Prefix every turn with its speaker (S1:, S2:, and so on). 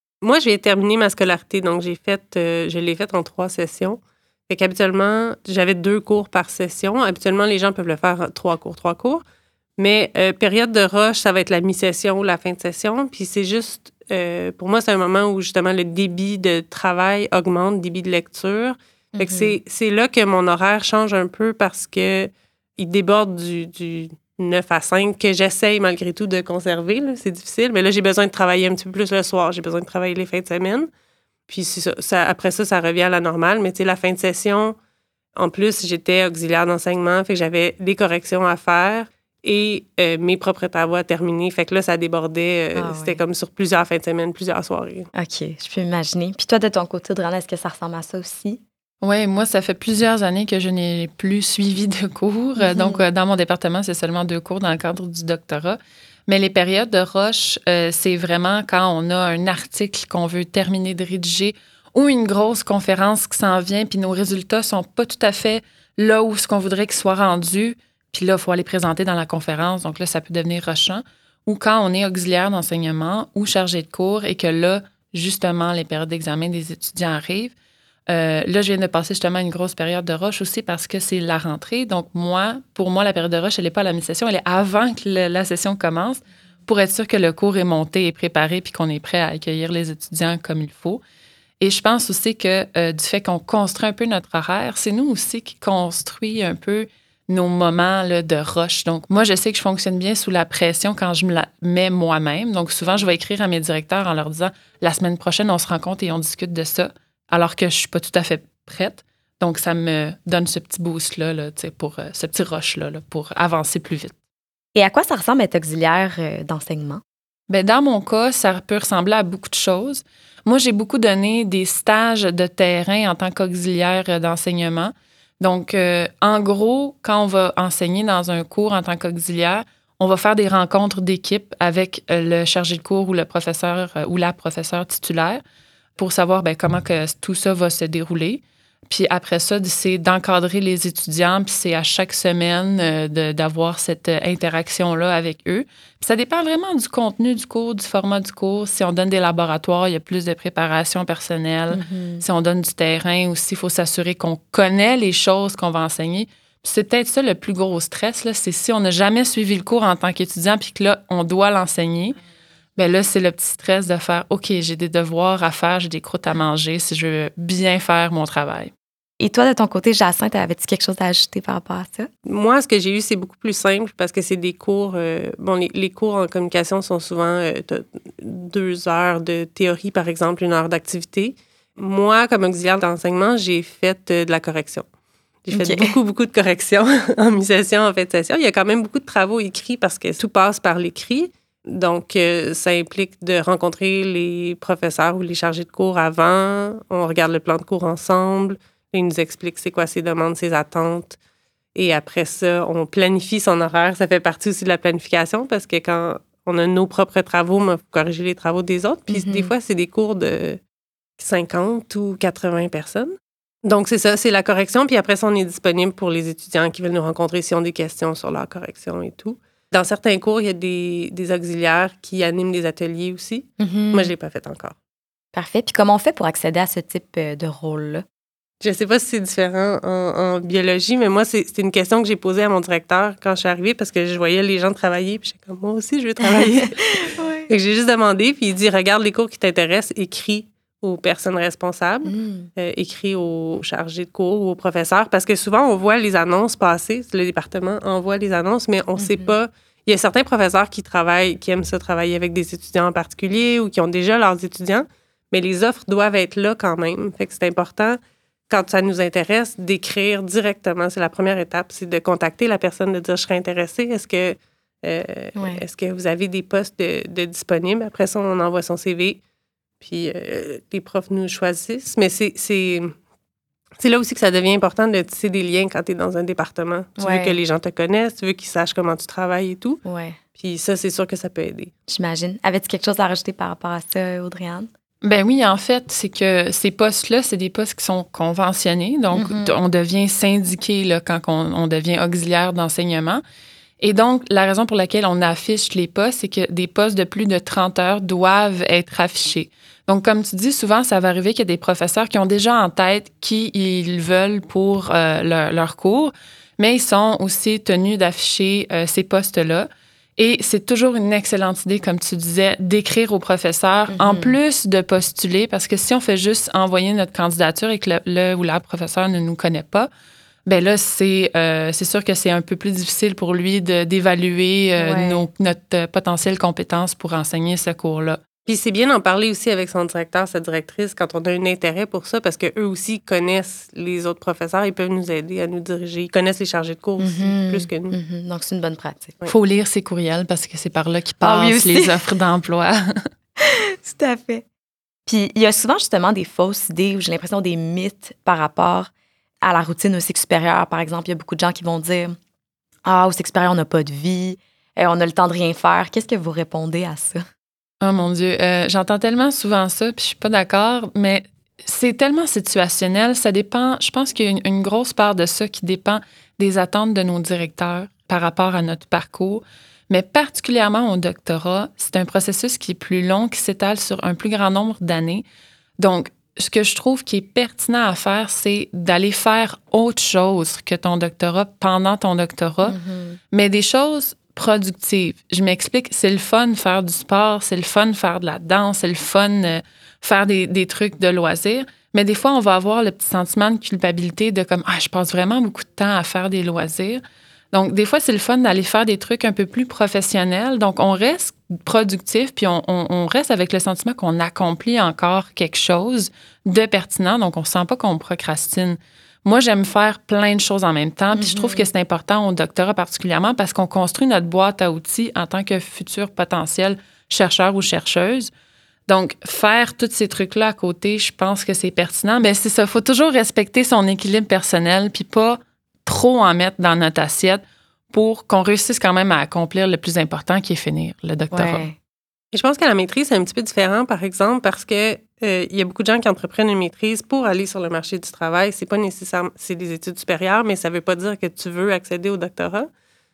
S1: Moi, j'ai terminé ma scolarité, donc j'ai fait, euh, je l'ai faite en trois sessions. Fait qu'habituellement, j'avais deux cours par session. Habituellement, les gens peuvent le faire trois cours, trois cours. Mais euh, période de rush, ça va être la mi-session ou la fin de session. Puis c'est juste, euh, pour moi, c'est un moment où justement le débit de travail augmente, débit de lecture.
S2: Mhm.
S1: c'est- là que mon horaire change un peu parce que il déborde du, du 9 à 5 que j'essaye malgré tout de conserver. C'est difficile. Mais là, j'ai besoin de travailler un petit peu plus le soir. J'ai besoin de travailler les fins de semaine. Puis c'est ça, ça- après ça, ça revient à la normale. Mais tu sais, la fin de session, en plus, j'étais auxiliaire d'enseignement. Fait que j'avais des corrections à faire et euh, mes propres travaux à terminer. Fait que là, ça débordait. euh,
S2: Ah
S1: C'était
S2: ouais.
S1: comme sur plusieurs fins de semaine, plusieurs soirées.
S2: OK, je peux imaginer. Puis toi, de ton côté, Audrey-Anne, est-ce que ça ressemble à ça aussi?
S3: Oui, moi, ça fait plusieurs années que je n'ai plus suivi de cours. Euh,
S2: Mhm.
S3: Donc, euh, dans mon département, c'est seulement deux cours dans le cadre du doctorat. Mais les périodes de rush, euh, c'est vraiment quand on a un article qu'on veut terminer de rédiger ou une grosse conférence qui s'en vient, puis nos résultats sont pas tout à fait là où ce qu'on voudrait qu'ils soient rendus. Puis là, il faut aller présenter dans la conférence. Donc là, ça peut devenir rushant. Ou quand on est auxiliaire d'enseignement ou chargé de cours et que là, justement, les périodes d'examen des étudiants arrivent. Euh, là, je viens de passer justement une grosse période de rush aussi parce que c'est la rentrée. Donc, moi, pour moi, la période de rush, elle n'est pas à la mi-session, elle est avant que la session commence pour être sûr que le cours est monté et préparé puis qu'on est prêt à accueillir les étudiants comme il faut. Et je pense aussi que euh, du fait qu'on construit un peu notre horaire, c'est nous aussi qui construit un peu nos moments là, de rush. Donc, moi, je sais que je fonctionne bien sous la pression quand je me la mets moi-même. Donc, souvent, je vais écrire à mes directeurs en leur disant la semaine prochaine, on se rencontre et on discute de ça, alors que je suis pas tout à fait prête. Donc, ça me donne ce petit boost-là, là, pour, euh, ce petit rush-là, là, pour avancer plus vite.
S2: Et à quoi ça ressemble être auxiliaire euh, d'enseignement?
S3: Bien, dans mon cas, ça peut ressembler à beaucoup de choses. Moi, j'ai beaucoup donné des stages de terrain en tant qu'auxiliaire d'enseignement. Donc, euh, en gros, quand on va enseigner dans un cours en tant qu'auxiliaire, on va faire des rencontres d'équipe avec euh, le chargé de cours ou le professeur euh, ou la professeure titulaire pour savoir ben, comment tout ça va se dérouler. Puis après ça, c'est d'encadrer les étudiants, puis c'est à chaque semaine euh, d'avoir cette euh, interaction-là avec eux. Puis ça dépend vraiment du contenu du cours, du format du cours. Si on donne des laboratoires, il y a plus de préparation personnelle.
S2: Mm-hmm.
S3: Si on donne du terrain aussi, il faut s'assurer qu'on connaît les choses qu'on va enseigner. C'est peut-être ça le plus gros stress, c'est si on n'a jamais suivi le cours en tant qu'étudiant, puis que là, on doit l'enseigner. Bien là, c'est le petit stress de faire OK, j'ai des devoirs à faire, j'ai des croûtes à manger si je veux bien faire mon travail.
S2: Et toi, de ton côté, Jacinthe, avais-tu quelque chose à ajouter par rapport à ça?
S1: Moi, ce que j'ai eu, c'est beaucoup plus simple parce que c'est des cours. euh, bon, les, les cours en communication sont souvent euh, deux heures de théorie, par exemple, une heure d'activité. Moi, comme auxiliaire d'enseignement, j'ai fait euh, de la correction. J'ai fait beaucoup, beaucoup de corrections en mi-session, en fait, session. Il y a quand même beaucoup de travaux écrits parce que tout passe par l'écrit. Donc, euh, ça implique de rencontrer les professeurs ou les chargés de cours avant. On regarde le plan de cours ensemble. Ils nous expliquent c'est quoi ses demandes, ses attentes. Et après ça, on planifie son horaire. Ça fait partie aussi de la planification parce que quand on a nos propres travaux, il faut corriger les travaux des autres. Puis
S2: Mhm.
S1: des fois, c'est des cours de 50 ou 80 personnes. Donc, c'est ça, c'est la correction. Puis après ça, on est disponible pour les étudiants qui veulent nous rencontrer s'ils ont des questions sur leur correction et tout. Dans certains cours, il y a des, des auxiliaires qui animent des ateliers aussi.
S2: Mm-hmm.
S1: Moi, je ne l'ai pas fait encore.
S2: Parfait. Puis comment on fait pour accéder à ce type euh, de rôle-là?
S1: Je sais pas si c'est différent en, en biologie, mais moi, c'est c'est une question que j'ai posée à mon directeur quand je suis arrivée parce que je voyais les gens travailler. Puis j'étais comme, moi aussi, je veux travailler. Que j'ai juste demandé, puis il dit, regarde les cours qui t'intéressent, écris aux personnes responsables,
S2: Mm.
S1: euh, écris aux chargés de cours ou aux professeurs, parce que souvent, on voit les annonces passer, le département envoie les annonces, mais on ne sait
S2: Mhm.
S1: pas. Il y a certains professeurs qui travaillent, qui aiment ça travailler avec des étudiants en particulier ou qui ont déjà leurs étudiants, mais les offres doivent être là quand même. Fait que c'est important, quand ça nous intéresse, d'écrire directement. C'est la première étape, c'est de contacter la personne, de dire, je serais intéressée, est-ce que... euh,
S2: Ouais.
S1: Est-ce que vous avez des postes de, de disponibles? Après ça, on envoie son CV, puis euh, les profs nous choisissent. Mais c'est, c'est, c'est là aussi que ça devient important de tisser des liens quand tu es dans un département. Tu
S2: Ouais.
S1: veux que les gens te connaissent, tu veux qu'ils sachent comment tu travailles et tout.
S2: Ouais,
S1: Puis ça, c'est sûr que ça peut aider.
S2: j'imagine. Avais-tu quelque chose à rajouter par rapport à ça, Audrey-Anne?
S3: Ben oui, en fait, c'est que ces postes-là, c'est des postes qui sont conventionnés. Donc,
S2: Mhm.
S3: t- on devient syndiqué là, quand on, on devient auxiliaire d'enseignement. Et donc, la raison pour laquelle on affiche les postes, c'est que des postes de plus de 30 heures doivent être affichés. Donc, comme tu dis, souvent, ça va arriver qu'il y a des professeurs qui ont déjà en tête qui ils veulent pour euh, leur, leur cours, mais ils sont aussi tenus d'afficher euh, ces postes-là. Et c'est toujours une excellente idée, comme tu disais, d'écrire au professeur en
S2: Mhm.
S3: plus de postuler, parce que si on fait juste envoyer notre candidature et que le, le ou la professeur ne nous connaît pas, ben là, c'est euh, c'est sûr que c'est un peu plus difficile pour lui d'évaluer euh,
S2: Ouais.
S3: notre potentielle compétence pour enseigner ce cours-là.
S1: Puis c'est bien d'en parler aussi avec son directeur, sa directrice, quand on a un intérêt pour ça, parce qu'eux aussi connaissent les autres professeurs, ils peuvent nous aider à nous diriger. Ils connaissent les chargés de cours aussi,
S2: Mhm.
S1: plus que nous.
S2: Mhm. Donc, c'est une bonne pratique.
S1: Oui.
S3: faut lire ses courriels parce que c'est par là qu'ils
S2: Ah
S3: passent les offres d'emploi.
S2: Tout à fait. Puis, il y a souvent justement des fausses idées ou j'ai l'impression des mythes par rapport à la routine au cycle supérieur. Par exemple, il y a beaucoup de gens qui vont dire Ah, au cycle supérieur, on n'a pas de vie, euh, on a le temps de rien faire. Qu'est-ce que vous répondez à ça?
S3: Oh mon Dieu, euh, j'entends tellement souvent ça, puis je suis pas d'accord, mais c'est tellement situationnel. Ça dépend. Je pense qu'il y a une, une grosse part de ça qui dépend des attentes de nos directeurs par rapport à notre parcours. Mais particulièrement au doctorat, c'est un processus qui est plus long, qui s'étale sur un plus grand nombre d'années. Donc, ce que je trouve qui est pertinent à faire, c'est d'aller faire autre chose que ton doctorat pendant ton doctorat mais des choses productives. Je m'explique, c'est le fun faire du sport, c'est le fun faire de la danse, c'est le fun de faire des, des trucs de loisirs. Mais des fois, on va avoir le petit sentiment de culpabilité de comme, ah, je passe vraiment beaucoup de temps à faire des loisirs. Donc, des fois, c'est le fun d'aller faire des trucs un peu plus professionnels. Donc, on reste productif, puis on, on- on reste avec le sentiment qu'on accomplit encore quelque chose de pertinent. Donc, on ne sent pas qu'on procrastine. Moi, j'aime faire plein de choses en même temps. Puis je trouve
S2: Mhm.
S3: que c'est important au doctorat particulièrement parce qu'on construit notre boîte à outils en tant que futur potentiel chercheur ou chercheuse. Donc, faire tous ces trucs-là à côté, je pense que c'est pertinent. Mais c'est ça, il faut toujours respecter son équilibre personnel puis pas trop en mettre dans notre assiette pour qu'on réussisse quand même à accomplir le plus important qui est finir le doctorat.
S2: Ouais.
S1: Et je pense que la maîtrise, c'est un petit peu différent, par exemple, parce que euh, il y a beaucoup de gens qui entreprennent une maîtrise pour aller sur le marché du travail. C'est pas nécessairement, c'est des études supérieures, mais ça veut pas dire que tu veux accéder au doctorat.